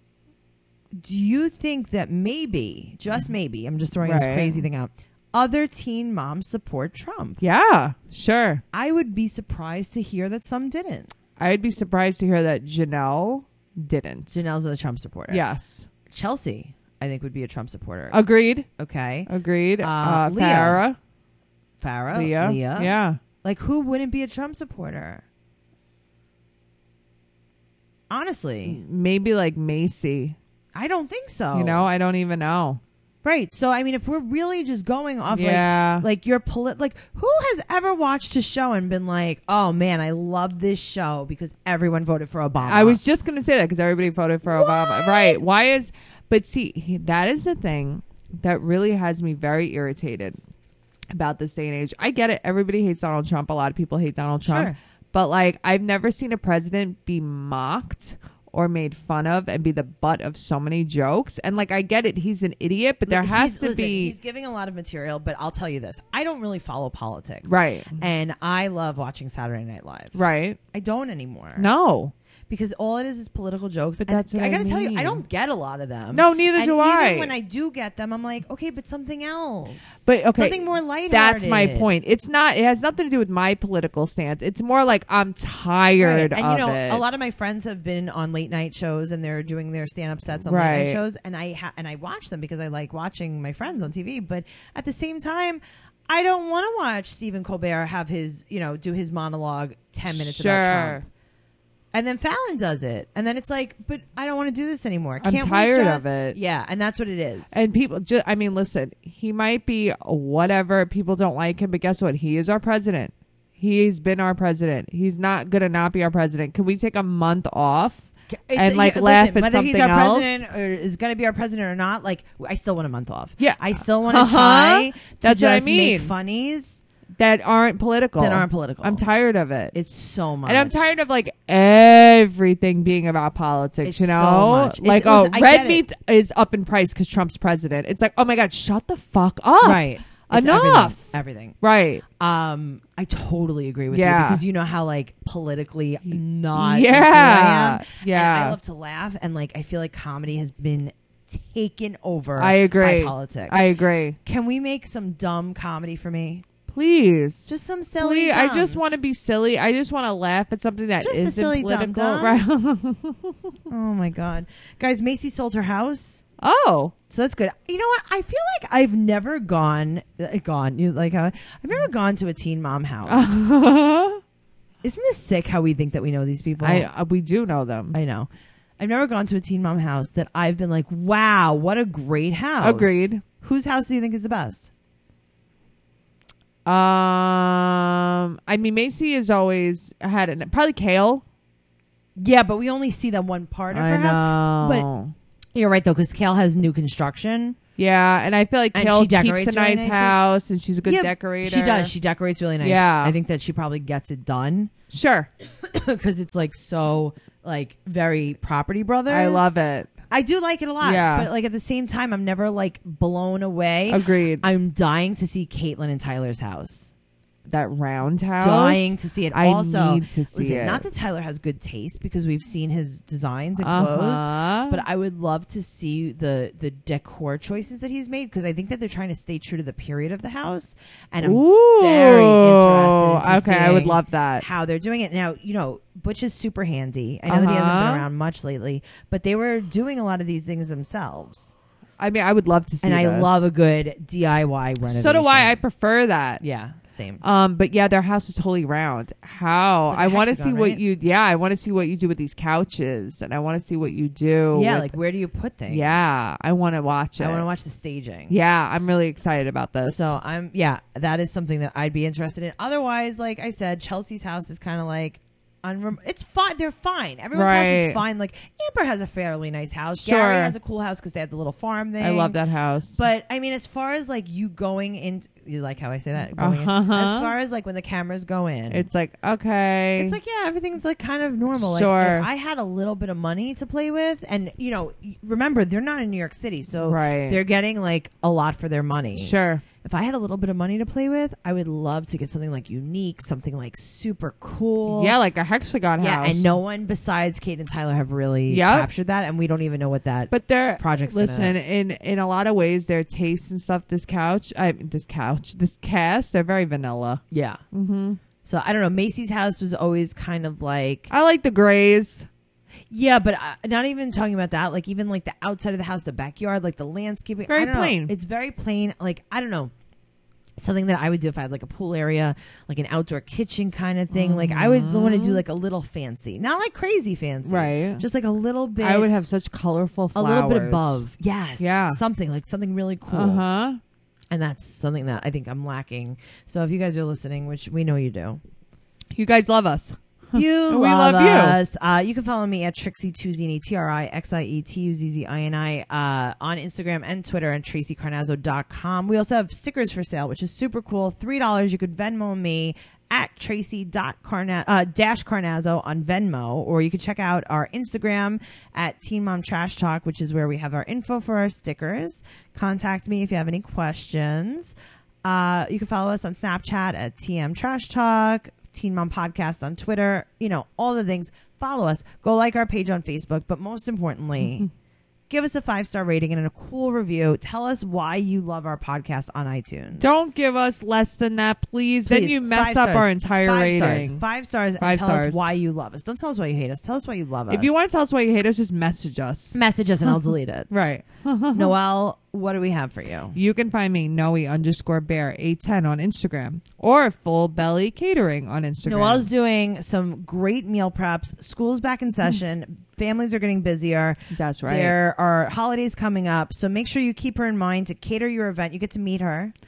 do you think that maybe, just maybe, I'm just throwing this Right. crazy thing out, other teen moms support Trump? Yeah. Sure. I would be surprised to hear that some didn't. I'd be surprised to hear that Janelle didn't. Janelle's a Trump supporter. Yes. Chelsea, I think, would be a Trump supporter. Agreed. okay. Agreed. Uh, Uh, Leah. Farah. Farah, Leah. Leah. Yeah. Like, who wouldn't be a Trump supporter? Honestly, Maybe like Macy. I don't think so. Oh. You know, I don't even know. Right. So I mean, if we're really just going off Yeah. like like your polit like who has ever watched a show and been like, oh man, I love this show because everyone voted for Obama. I was just going to say that because everybody voted for Obama. Right. Why is, but see, he- that is the thing that really has me very irritated about this day and age. I get it. Everybody hates Donald Trump. A lot of people hate Donald Trump. Sure. But like, I've never seen a president be mocked or made fun of and be the butt of so many jokes. And like, I get it. He's an idiot, but there He's- has to listen, be. He's giving a lot of material, but I'll tell you this: I don't really follow politics. Right. And I love watching Saturday Night Live. Right. I don't anymore. No. because all it is is political jokes. But and that's what I I gotta tell you, I mean. don't get a lot of them. No, neither And do even I. When I do get them, I'm like, okay, but something else. But okay. something more lighthearted. That's my point. It's not. It has nothing to do with my political stance. It's more like I'm tired Right. And of you know, it. a lot of my friends have been on late night shows and they're doing their stand up sets on late night Right. shows, and I ha- and I watch them because I like watching my friends on TV. But at the same time. I don't want to watch Stephen Colbert have his, you know, do his monologue 10 minutes about Sure. Trump. And then Fallon does it. And then it's like, but I don't want to do this anymore. I'm Can't we tired of just-" it. Yeah. And that's what it is. And people, just, I mean, listen. He might be whatever. People don't like him, but guess what? He is our president. He's been our president. He's not gonna not be our president. Can we take a month off It's- and like yeah, laugh listen, at whether something he's our else? president or is going to be our president or not. Like, I still want a month off. Yeah. I still want to Uh-huh. try. To That's just what I Make mean. funnies That aren't political. that aren't political. I'm tired of it. It's so much, and I'm tired of like everything being about politics, It's you so know? much. It's- Like, listen, I oh, get red it. meat is up in price because Trump's president. It's like, oh my God, shut the fuck up. Right. It's Enough. Everything. everything. Right. Um, I totally agree with you Yeah. because you know how like politically not Yeah. into I am. And Yeah. I love to laugh and like I feel like comedy has been taken over. I By agree. politics. I agree. Can we make some dumb comedy for me? Please. Just some silly. Please, I just dumbs. want to be silly. I just want to laugh at something that Just a not silly political. Right. Oh my god, guys! Macy sold her house, oh, so that's good. You know what? I feel like I've never gone uh, gone. You like how I've never gone to a teen mom house. Isn't this sick? How we think that we know these people? I uh, we do know them. I know. I've never gone to a teen mom house that I've been like, wow, what a great house. Agreed. Whose house do you think is the best? um, I mean, Macy has always had an probably Kale. Yeah, but we only see that one part of I her house. know. You're right though, because Kale has new construction. Yeah, and I feel like And Kale she keeps a decorates nice really nicely. house, and she's a good Yeah, decorator. She does. She decorates really nice. Yeah. I think that she probably gets it done. sure, because it's like so like very property brothers. I love it. I do like it a lot. Yeah. But like at the same time, I'm never like blown away. Agreed. I'm dying to see Caitlin and Tyler's house. that roundhouse, Dying to see it. I also, need to see listen, it. not that Tyler has good taste because we've seen his designs and clothes. Uh-huh. But I would love to see the the decor choices that he's made because I think that they're trying to stay true to the period of the house, and um, I'm Ooh, very interested. into okay, I would seeing love that. how they're doing it now. You know, Butch is super handy. I know that he hasn't Uh-huh. been around much lately, but they were doing a lot of these things themselves, I mean, I would love to see. and I this. love a good DIY renovation. So do I. I prefer that. yeah, same. Um, but yeah, their house is totally round. How It's like I a want to see hexagon, what right? you. Yeah, I want to see what you do with these couches, and I want to see what you do. yeah, Oh, with- like where do you put things? yeah, I want to watch it. I want to watch the staging. Yeah, I'm really excited about this. So I'm yeah, that is something that I'd be interested in. Otherwise, like I said, Chelsea's house is kind of like unrem- it's fine. They're fine. Everyone's house is Right. fine. Like Amber has a fairly nice house. Sure. Gary has a cool house because they have the little farm thing. I love that house. But I mean, as far as like you going in, you like how I say that. Going in? Uh-huh. As far as like when the cameras go in, It's like okay. it's like yeah, everything's like kind of normal. Like Sure. if I had a little bit of money to play with, and you know, remember they're not in New York City, so Right. they're getting like a lot for their money. sure. If I had a little bit of money to play with, I would love to get something like unique, something like super cool. Yeah, like a hexagon yeah, house. and no one besides Kate and Tyler have really Yep. captured that, and we don't even know what that. But their Project's gonna- Listen, in in a lot of ways, their tastes and stuff. This couch, I mean, this couch, this cast, they're very vanilla. yeah. Mm-hmm. So I don't know. Macy's house was always kind of like I like the grays. Yeah, but uh, not even talking about that. Like even like the outside of the house, the backyard, like the landscaping. I Very don't know. plain. It's very plain. Like I don't know. something that I would do if I had like a pool area, like an outdoor kitchen kind of thing. Like I would want to do like a little fancy, not like crazy fancy, Mm-hmm. Right. Just like a little bit, I would have such colorful a flowers. little bit above, yes, Yeah. something like something really cool. Uh huh. And that's something that I think I'm lacking. So if you guys are listening, which we know you do, You guys love us. you We love, love you. us. Uh, you can follow me at Trixie Tuzini, T R I X I E T U Z Z I N I, uh, on Instagram and Twitter and TracyCarnazzo.com. We also have stickers for sale, which is super cool. $3. You could Venmo me at Tracy dot Carna- uh, dash Carnazzo on Venmo, or you could check out our Instagram at Teen Mom Trash Talk, which is where we have our info for our stickers. Contact me if you have any questions. Uh, you can follow us on Snapchat at TM Trash Talk, Teen Mom Podcast on Twitter, you know, all the things. Follow us. Go like our page on Facebook. But most importantly, give us a five star rating and a cool review. Tell us why you love our podcast on iTunes. Don't give us less than that, please. then Please, you mess five up stars, our entire five rating. Stars, five stars. Five and tell stars. us why you love us. Don't tell us why you hate us. Tell us why you love us. If you want to tell us why you hate us, just message us. message us and I'll delete it. Right. Noelle, what do we have for you? You can find me Noe underscore bear eight ten on Instagram or full belly catering on Instagram. Noelle's doing some great meal preps. School's back in session. Families are getting busier. That's right. There are holidays coming up, so make sure you keep her in mind to cater your event. You get to meet her.